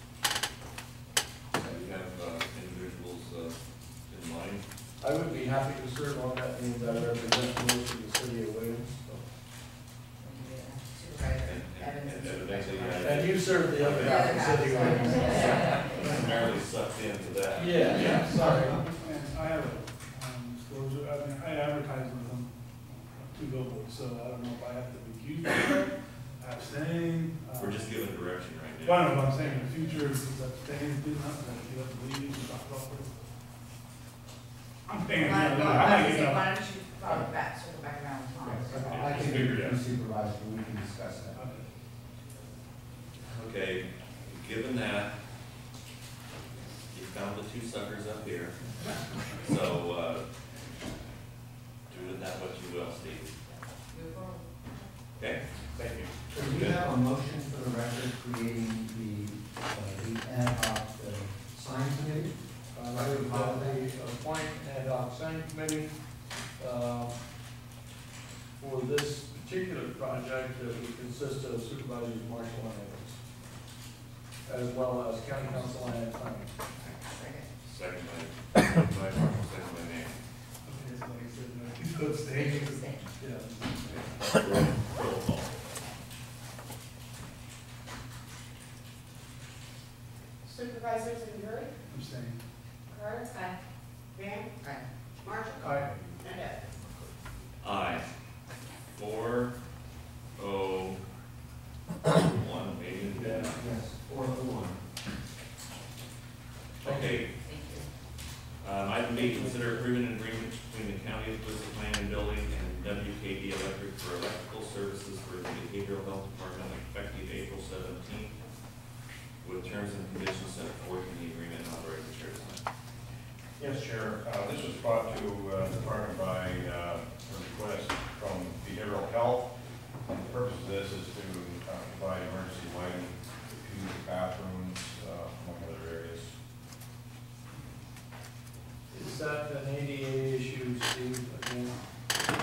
you have uh, individuals uh, in mind? I would be happy to serve on that, means I represent most of the city of Williams. so. And- Supervisor and- Evans. and evidently, And I you serve the other half of the city of Williams. primarily sucked into that. Yeah, yeah, sorry. Uh, And I have a um, disclosure, I mean, I advertise with them, uh, two billboards, so I don't know if I have to recuse myself, abstain. uh, We're just giving direction right I now. don't know what I'm saying, in the future, if it's abstain, do not, if you have to leave, you talk about it. I'm Why paying, why- yeah, no, why I don't think, you- no. why don't you follow back, circle back around with Tom? so- I can Figure it out. be supervisor, we can discuss that. Okay, given that, you found the two suckers up here, so, uh, do with that what you will, Steve. Move forward. Okay, thank you. Do we have a motion for the record creating the, uh, the ad hoc uh, sign committee? Uh, I would probably appoint ad hoc sign committee, uh, for this particular project that would consist of supervisors Marshall and Evans, as well as county council and planning. Second. Second by, second by Marshall, second by Manning. Okay, so like I said, no, you go abstain, Second. yeah. Roll roll call. Supervisors in jury, Abstain. Carter. Aye. Graham. Aye. Marshall. Aye. And Evans. Aye. Four, oh, one, maybe, yeah. Yes, four to one. Okay, Thank you. um, item B, consider approving an agreement between the county of Bliss Plan and Building and WKD Electric for electrical services for the behavioral health department effective April seventeenth with terms and conditions set forth in the agreement and authorizing the chair to sign. Yes, Chair, Uh, this was brought to uh, the department by uh, a request from behavioral health. And the purpose of this is to uh, provide emergency lighting to bathrooms, uh, among other areas. Is that an ADA issue, Steve, again?